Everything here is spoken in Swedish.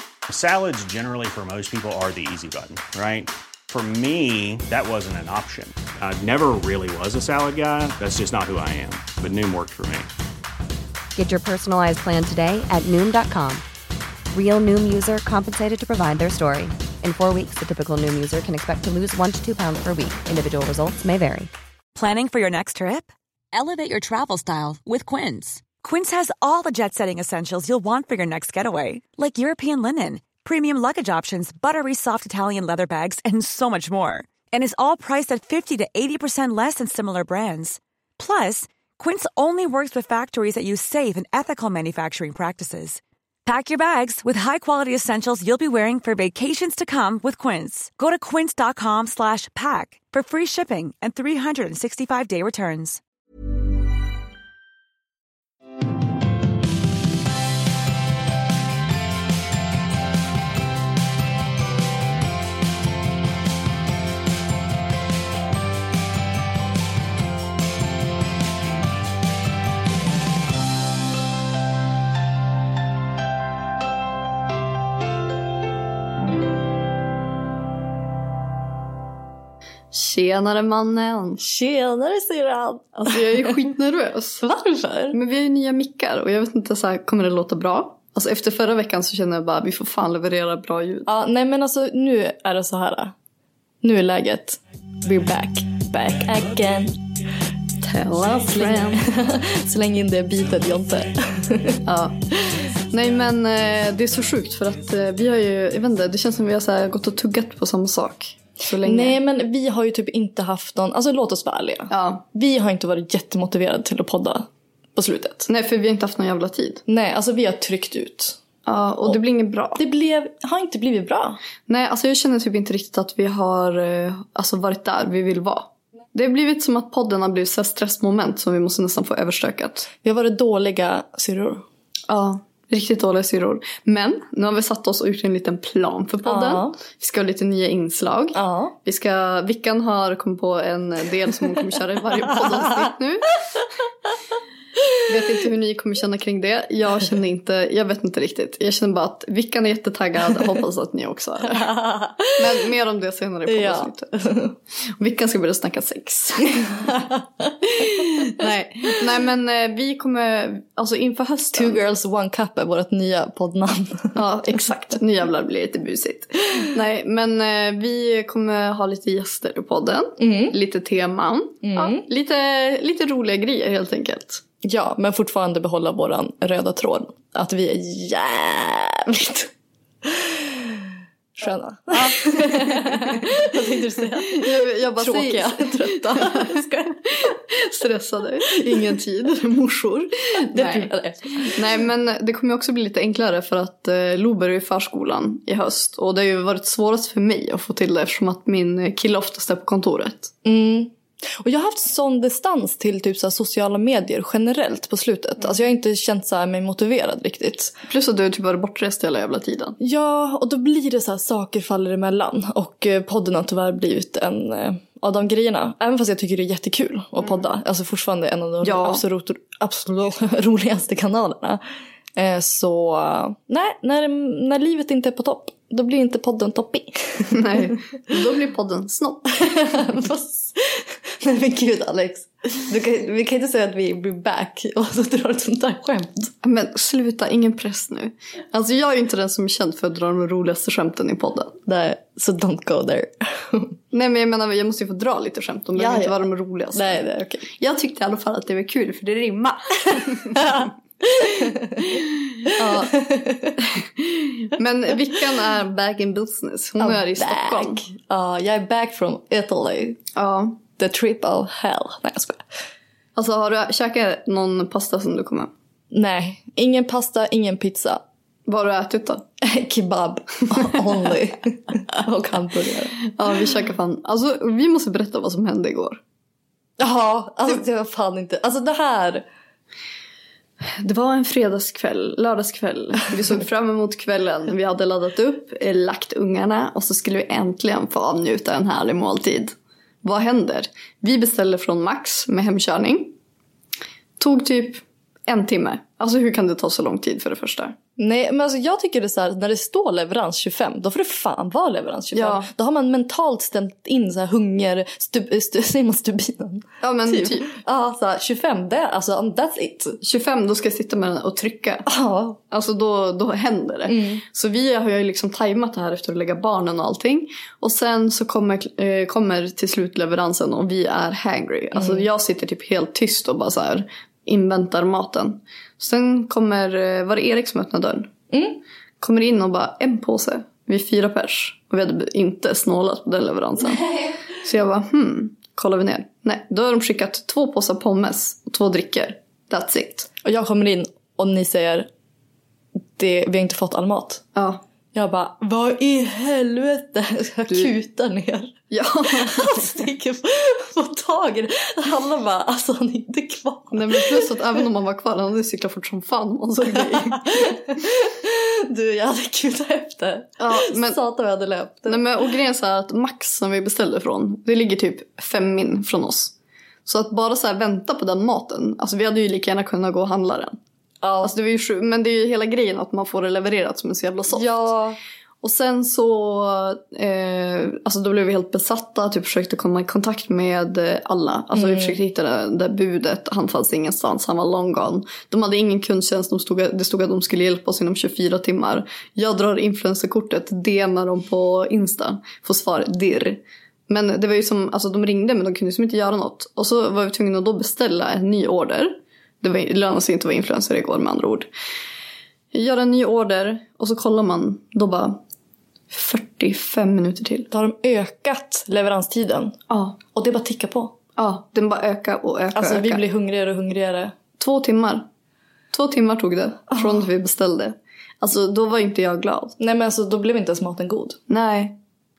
Salads, generally, for most people, are the easy button, right? For me, that wasn't an option. I never really was a salad guy. That's just not who I am. But Noom worked for me. Get your personalized plan today at Noom.com. Real Noom user compensated to provide their story. In four weeks, the typical Noom user can expect to lose one to two pounds per week. Individual results may vary. Planning for your next trip? Elevate your travel style with Quince. Quince has all the jet setting essentials you'll want for your next getaway, like European linen, premium luggage options, buttery soft Italian leather bags, and so much more. And is all priced at 50 to 80% less than similar brands. Plus, Quince only works with factories that use safe and ethical manufacturing practices. Pack your bags with high-quality essentials you'll be wearing for vacations to come with Quince. Go to quince.com slash pack for free shipping and 365-day returns. Tjenare mannen! Tjenare syrran! Alltså jag är ju skitnervös. Varför? Men vi har ju nya mickar och jag vet inte, så här, kommer det låta bra? Alltså efter förra veckan så känner jag bara vi får fan leverera bra ljud. Ja, nej men alltså nu är det så här. Nu är läget. We're back. Back again. Tell us friend. Släng in det bitet Jonte. ja. Nej men eh, det är så sjukt för att eh, vi har ju, jag vet inte, det känns som vi har så gått och tuggat på samma sak. Så länge. Nej men vi har ju typ inte haft någon, alltså låt oss vara ärliga. Ja. Vi har inte varit jättemotiverade till att podda på slutet. Nej för vi har inte haft någon jävla tid. Nej, alltså vi har tryckt ut. Ja och det blir inget bra. Det blev, har inte blivit bra. Nej alltså jag känner typ inte riktigt att vi har eh, alltså, varit där vi vill vara. Det har blivit som att podden har blivit så stressmoment som vi måste nästan få överstökat. Vi har varit dåliga syrror. Ja, riktigt dåliga syrror. Men nu har vi satt oss och gjort en liten plan för podden. Ja. Vi ska ha lite nya inslag. Ja. Vi ska, Vickan har kommit på en del som hon kommer köra i varje poddavsnitt nu. Vet inte hur ni kommer känna kring det. Jag känner inte, jag vet inte riktigt. Jag känner bara att Vickan är jättetaggad. Hoppas att ni också är. Men mer om det senare i Ja. poddavsnittet. Och Vickan ska börja snacka sex. nej, men eh, vi kommer, alltså inför hösten. Two girls one cup är vårt nya poddnamn. Ja, exakt. Nu jävlar blir det lite busigt. Nej, men eh, vi kommer ha lite gäster i podden. Lite teman. Ja, lite, lite roliga grejer helt enkelt. Ja, men fortfarande behålla våran röda tråd. Att vi är jävligt sköna. Vad tänkte du säga? Jag, jag bara Tråkiga. säger trötta. Stressade. Ingen tid. Morsor. Nej. Nej. Nej, men det kommer också bli lite enklare för att eh, Lo börjar i förskolan i höst. Och det har ju varit svårast för mig att få till det eftersom att min kille oftast är på kontoret. Mm. Och jag har haft sån distans till typ så sociala medier generellt på slutet. Alltså jag har inte känt så mig motiverad riktigt. Plus att du typ varit bortrest hela jävla tiden. Ja, och då blir det så saker faller emellan. Och eh, podden har tyvärr blivit en eh, av de grejerna. Även fast jag tycker det är jättekul att podda. Alltså fortfarande en av de Ja. absolut, absolut roligaste kanalerna. Eh, så nej, när, när livet inte är på topp, då blir inte podden toppig. Nej, då blir podden snopp. Nej men gud Alex. Du kan, vi kan inte säga att vi blir back och så drar ett sånt där skämt. Men sluta, ingen press nu. Alltså jag är ju inte den som är känd för att dra de roligaste skämten i podden. Nej, så don't go there. Nej men jag menar, jag måste ju få dra lite skämt. De behöver Ja, inte ja. vara de roligaste. nej, nej okej. Jag tyckte i alla fall att det var kul för det rimmar. Ja. Men Vickan är back in business. Hon är i Stockholm. Ja, jag är back from Italy. Ja. The trip of hell. Nej jag skojar. Alltså har du käkat någon pasta som du kommer? Nej, ingen pasta, ingen pizza. Vad har du ätit då? Kebab only. och hamburgare. Ja vi käkade fan. Alltså vi måste berätta vad som hände igår. Ja, alltså det var fan inte. Alltså det här. Det var en fredagskväll, lördagskväll. Vi såg fram emot kvällen. Vi hade laddat upp, eh, lagt ungarna och så skulle vi äntligen få avnjuta en härlig måltid. Vad händer? Vi beställde från Max med hemkörning. Tog typ en timme. Alltså hur kan det ta så lång tid för det första? Nej men alltså jag tycker det är så här, när det står leverans 25 då får det fan vara leverans 25. Ja. Då har man mentalt stämt in så här hunger, stu, stu, säger man stubinen? Ja men typ. Ja så här, 25 det, alltså that's it. 25 då ska jag sitta med den och trycka. Ja. Alltså då, då händer det. Så vi har ju liksom tajmat det här efter att lägga barnen och allting. Och sen så kommer, eh, kommer till slut leveransen och vi är hangry. Alltså jag sitter typ helt tyst och bara så här inväntar maten. Sen kommer, eh, var det Erik som öppnade dörren? Kommer in och bara en påse. Vi är fyra pers. Och vi hade inte snålat på den leveransen. Så jag bara hmm, kollar vi ner. Nej, då har de skickat två påsar pommes och två drickor. That's it. Och jag kommer in och ni säger det, vi har inte fått all mat. Ja. Jag bara, vad i helvete? Jag kutar ner. Ja. Jag sticker på, på tag i det. Alla bara, alltså han är inte kvar. Nej men plus att även om man var kvar, han hade cyklat fort som fan. Man såg det. Du, jag hade kutat efter. Ja, men- Satan jag hade löpt. Nej, men, och grejen är så att Max som vi beställde från, det ligger typ fem min från oss. Så att bara så vänta på den maten, alltså vi hade ju lika gärna kunnat gå och handla den. Ja. Alltså det var ju sju, men det är ju hela grejen att man får det levererat som en så jävla soft. ja. Och sen så, eh, alltså då blev vi helt besatta, typ försökte komma i kontakt med alla. Alltså vi försökte hitta det där budet, han fanns ingenstans, han var long gone. De hade ingen kundtjänst, de stod, det stod att de skulle hjälpa oss inom 24 timmar. Jag drar influencerkortet, DMar dem på Insta, får svar dirr. Men det var ju som, alltså de ringde men de kunde liksom inte göra något. Och så var vi tvungna att då beställa en ny order. Det, var, det lönade sig inte att vara influencer igår med andra ord. Gör en ny order och så kollar man, då bara 45 minuter till. Då har de ökat leveranstiden. Ja. Och det bara tickar på. Ja, den bara ökar och ökar Alltså och vi blir hungrigare och hungrigare. Två timmar. Två timmar tog det från att vi beställde. Alltså då var inte jag glad. Nej men alltså då blev inte ens maten god. Nej.